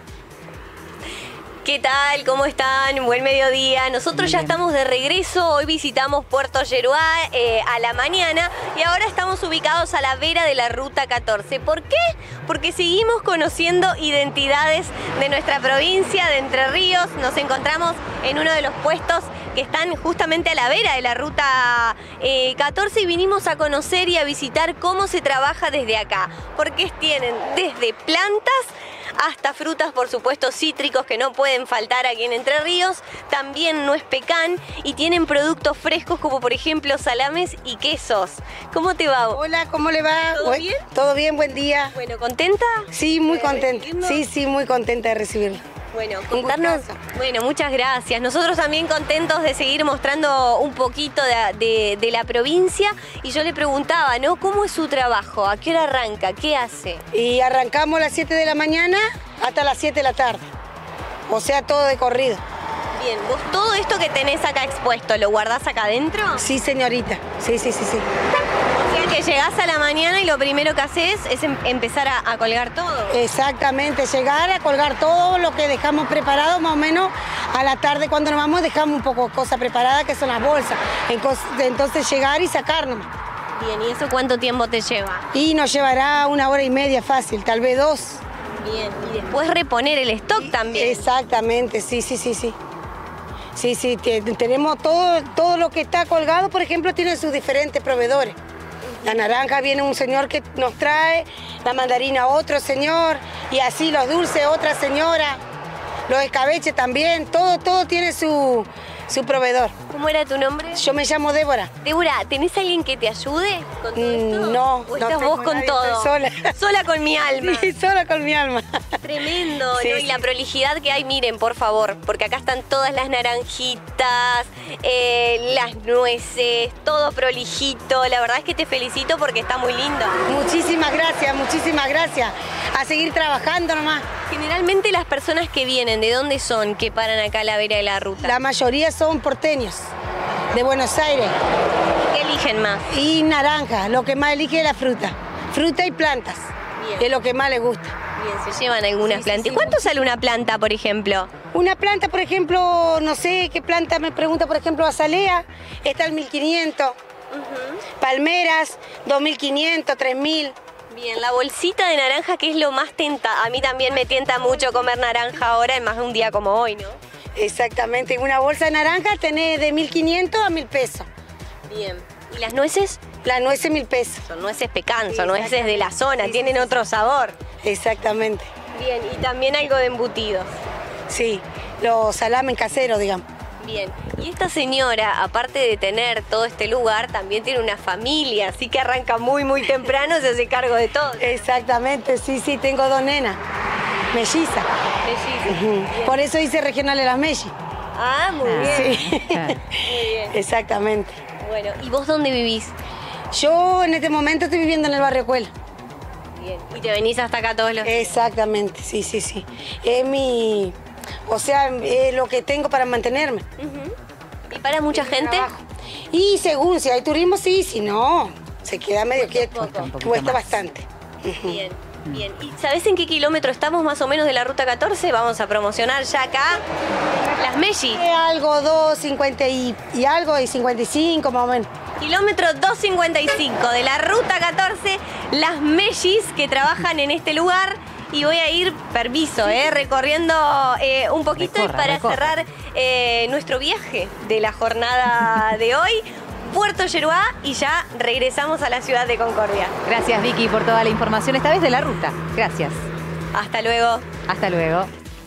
¿Qué tal? ¿Cómo están? Buen mediodía. Nosotros ya estamos de regreso. Hoy visitamos Puerto Yeruá eh, a la mañana y ahora estamos ubicados a la vera de la Ruta 14. ¿Por qué? Porque seguimos conociendo identidades de nuestra provincia, de Entre Ríos. Nos encontramos en uno de los puestos que están justamente a la vera de la ruta 14 eh, y vinimos a conocer y a visitar cómo se trabaja desde acá, porque tienen desde plantas hasta frutas, por supuesto, cítricos que no pueden faltar aquí en Entre Ríos, también no es pecan y tienen productos frescos como por ejemplo salames y quesos. ¿Cómo te va? Hola, ¿cómo le va? ¿Todo bien? Todo bien, buen día. Bueno, ¿contenta? Sí, muy contenta. Sí, sí, muy contenta de recibirlo. Bueno, contarnos. Bueno, muchas gracias. Nosotros también contentos de seguir mostrando un poquito de, la provincia. Y yo le preguntaba, ¿no? ¿Cómo es su trabajo? ¿A qué hora arranca? ¿Qué hace? Y arrancamos a las 7 de la mañana hasta las 7 de la tarde. O sea, todo de corrido. Bien, ¿vos todo esto que tenés acá expuesto, lo guardás acá adentro? Sí, señorita. Sí, sí, sí, sí que llegás a la mañana y lo primero que haces es em, empezar a, colgar todo. Exactamente, llegar a colgar todo lo que dejamos preparado, más o menos a la tarde cuando nos vamos dejamos un poco cosas preparadas que son las bolsas. Entonces llegar y sacarnos. Bien, ¿y eso cuánto tiempo te lleva? Y nos llevará una hora y media fácil, tal vez dos. Bien, y después reponer el stock también. Exactamente, sí, sí, sí, sí. Sí, sí, tenemos todo, todo lo que está colgado, por ejemplo, tiene sus diferentes proveedores. La naranja viene un señor que nos trae, la mandarina otro señor, y así los dulces otra señora, los escabeches también, todo, todo tiene su, su proveedor. ¿Cómo era tu nombre? Yo me llamo Débora. Débora, ¿tenés alguien que te ayude con todo mm, esto? No, ¿O estás vos con todo? Sola. Sola con mi alma. Sí, sola con mi alma. Tremendo, ¿no? Y la prolijidad que hay, miren, por favor, porque acá están todas las naranjitas, eh, las nueces, todo prolijito. La verdad es que te felicito porque está muy lindo. Muchísimas gracias, muchísimas gracias. A seguir trabajando nomás. Generalmente las personas que vienen, ¿de dónde son que paran acá a la vera de la ruta? La mayoría son porteños, de Buenos Aires. ¿Qué eligen más? Y naranja, lo que más elige es la fruta. Fruta y plantas, es lo que más les gusta. Bien, se llevan algunas plantas. ¿Y cuánto sale una planta, por ejemplo? Una planta, por ejemplo, no sé qué planta me pregunta, por ejemplo, azalea, está al 1500. Palmeras, 2500, 3000. Bien, la bolsita de naranja, que es lo más tenta. A mí también me tienta mucho comer naranja ahora, en más de un día como hoy, ¿no? Exactamente, una bolsa de naranja tenés de 1.500 a 1.000 pesos. Bien. ¿Y las nueces? Las nueces 1.000 pesos. Son nueces pecan, son nueces de la zona, tienen otro sabor. Exactamente. Bien, y también algo de embutidos. Sí, los salames caseros, digamos. Bien, y esta señora, aparte de tener todo este lugar, también tiene una familia, así que arranca muy, muy temprano, se hace cargo de todo. Exactamente, sí, sí, tengo dos nenas, melliza. Melliza. Por eso hice regional de las mellis. Ah, muy bien. Sí. muy bien. Exactamente. Bueno, ¿y vos dónde vivís? Yo en este momento estoy viviendo en el barrio Cuela. Bien, ¿y te venís hasta acá todos los días? Exactamente, sí, sí, sí. Es mi o sea, es lo que tengo para mantenerme. ¿Y para mucha gente? Y según, si hay turismo, sí, si no, se queda medio quieto. Cuesta bastante. Bien. Bien, ¿y sabes en qué kilómetro estamos más o menos de la ruta 14? Vamos a promocionar ya acá las Meshi. Algo, 2.50 y, algo, y 55 más o menos. Kilómetro 255 de la ruta 14, las Meshis que trabajan en este lugar y voy a ir, permiso, eh, recorriendo eh, un poquito para cerrar eh, nuestro viaje de la jornada de hoy. Puerto Yeruá y ya regresamos a la ciudad de Concordia. Gracias Vicky por toda la información, esta vez de la ruta. Gracias. Hasta luego. Hasta luego.